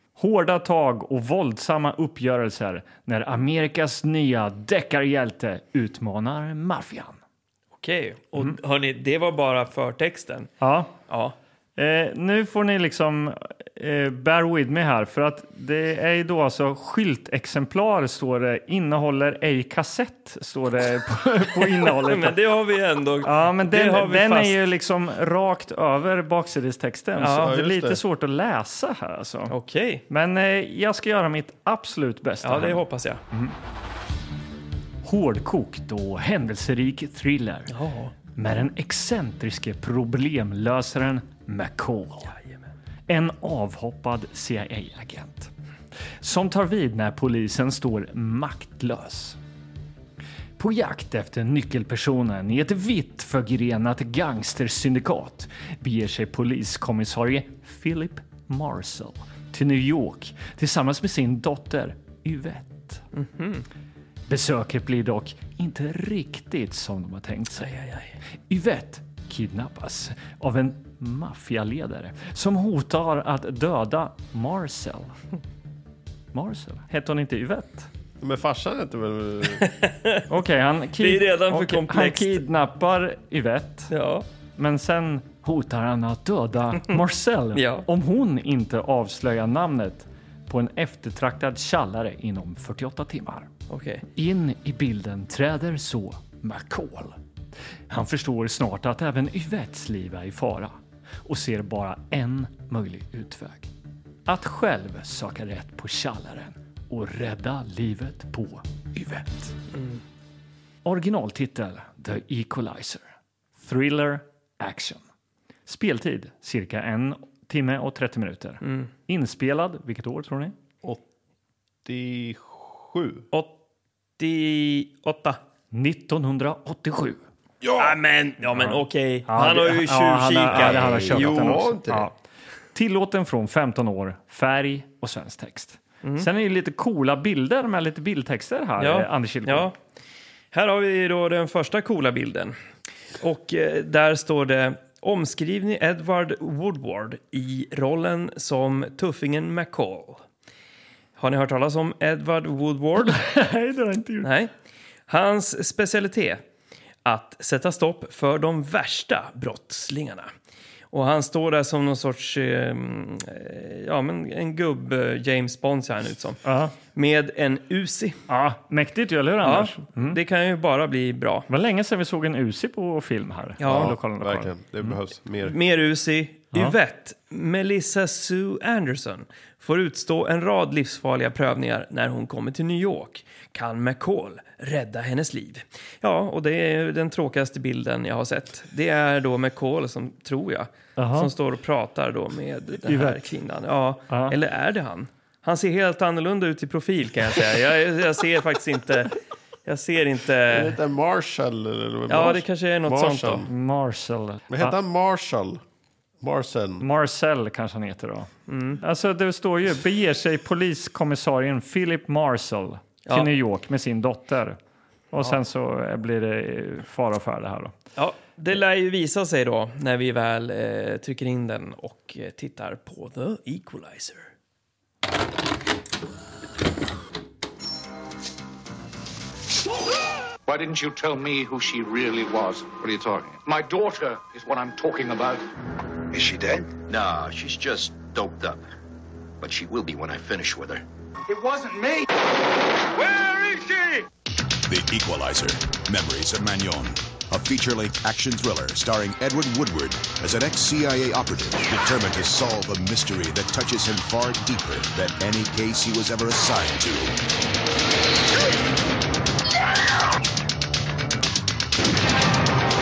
Hårda tag och våldsamma uppgörelser när Amerikas nya deckarhjälte utmanar maffian. Okej. Och Mm. hörni, det var bara förtexten. Ja, Ja. eh, nu får ni liksom eh, bear with me här för att det är ju då alltså skyltexemplar står det innehåller ej kassett står det på, på innehållet. Men det har vi ändå. Ja, men Det har den, vi den är fast. ju liksom rakt över baksidestexten. Ja, så det är just lite det. svårt att läsa här alltså. Okej. Men eh, jag ska göra mitt absolut bästa. Ja, det här. hoppas jag. Hårdkokt och händelserik thriller Ja. med den excentriske problemlösaren McCall. En avhoppad CIA-agent som tar vid när polisen står maktlös. På jakt efter nyckelpersonen i ett vitt förgrenat gangstersyndikat beger sig poliskommissarie Philip Marcel till New York tillsammans med sin dotter Yvette. Besöket blir dock inte riktigt som de har tänkt sig. Aj, aj, aj. Yvette kidnappas av en maffialedare som hotar att döda Marcel. Marcel? Hette hon inte Yvette? Men farsan heter väl... Okej, han, kid- Det är redan för okej, han komplext. kidnappar Yvette, Ja. men sen hotar han att döda Marcel Ja. om hon inte avslöjar namnet på en eftertraktad tjallare inom 48 timmar. Okej. In i bilden träder så McCall. Han förstår snart att även Yvettes liv är i fara och ser bara en möjlig utväg. Att själv söka rätt på tjallaren och rädda livet på Yvette. Mm. Originaltitel The Equalizer. Thriller Action. Speltid cirka en timme och 30 minuter. Inspelad, vilket år tror ni? 87. 88. 1987. Ja, Ah, men, ja, men okej. Ja, Han har det- ju ja, han har- ja, det- han har tjuvkikat. köpt Jo, den också. var inte det? Ja. Tillåten från 15 år, färg och svensk text. Sen är det ju lite coola bilder med lite bildtexter här, Mm. Ja. eh, Anders Kihlberg. Ja. Här har vi då den första coola bilden. Och eh, där står det omskrivning Edward Woodward i rollen som tuffingen McCall. Har ni hört talas om Edward Woodward? Nej, det har jag inte gjort. Nej. Hans specialitet att sätta stopp för de värsta brottslingarna. Och han står där som någon sorts, eh, ja men en gubb, eh, James Bond ser han ut som. Ja. Med en Uzi. Ja, Mm. mäktigt ju, eller hur Ja, Anders? det kan ju bara bli bra. Det var länge sedan vi såg en Uzi på film här. Ja, I lokalen, lokalen. Verkligen, det behövs mer. Mm. Mer Uzi. Yvette, Melissa Sue Anderson, får utstå en rad livsfarliga prövningar när hon kommer till New York. Kan McCall rädda hennes liv? Ja, och det är ju den tråkigaste bilden jag har sett. Det är då McCall, som tror jag, Jaha. som står och pratar då med den här Yvette. kvinnan. Ja, Ja. eller är det han? Han ser helt annorlunda ut i profil kan jag säga. Jag, jag ser faktiskt inte... Jag ser Är det inte... inte Marshall? Eller vad? Ja, det kanske är något sånt då. Marshall. Marcel. Vad heter han? Marshall? Mm. Marsen? Marcel kanske han heter då. Mm. Alltså det står ju, beger sig poliskommissarien Philip Marcel till Ja. New York med sin dotter. Och sen så blir det eh, fara och färde här då. Ja, det lär ju visa sig då när vi väl eh, trycker in den och eh, tittar på The Equalizer. Why didn't you tell me who she really was? What are you talking? My daughter is what I'm talking about. Is she dead? No, she's just doped up. But she will be when I finish with her. It wasn't me. Where is she? The Equalizer. Memories of Magnon. A feature length action thriller starring Edward Woodward as an ex CIA operative determined to solve a mystery that touches him far deeper than any case he was ever assigned to.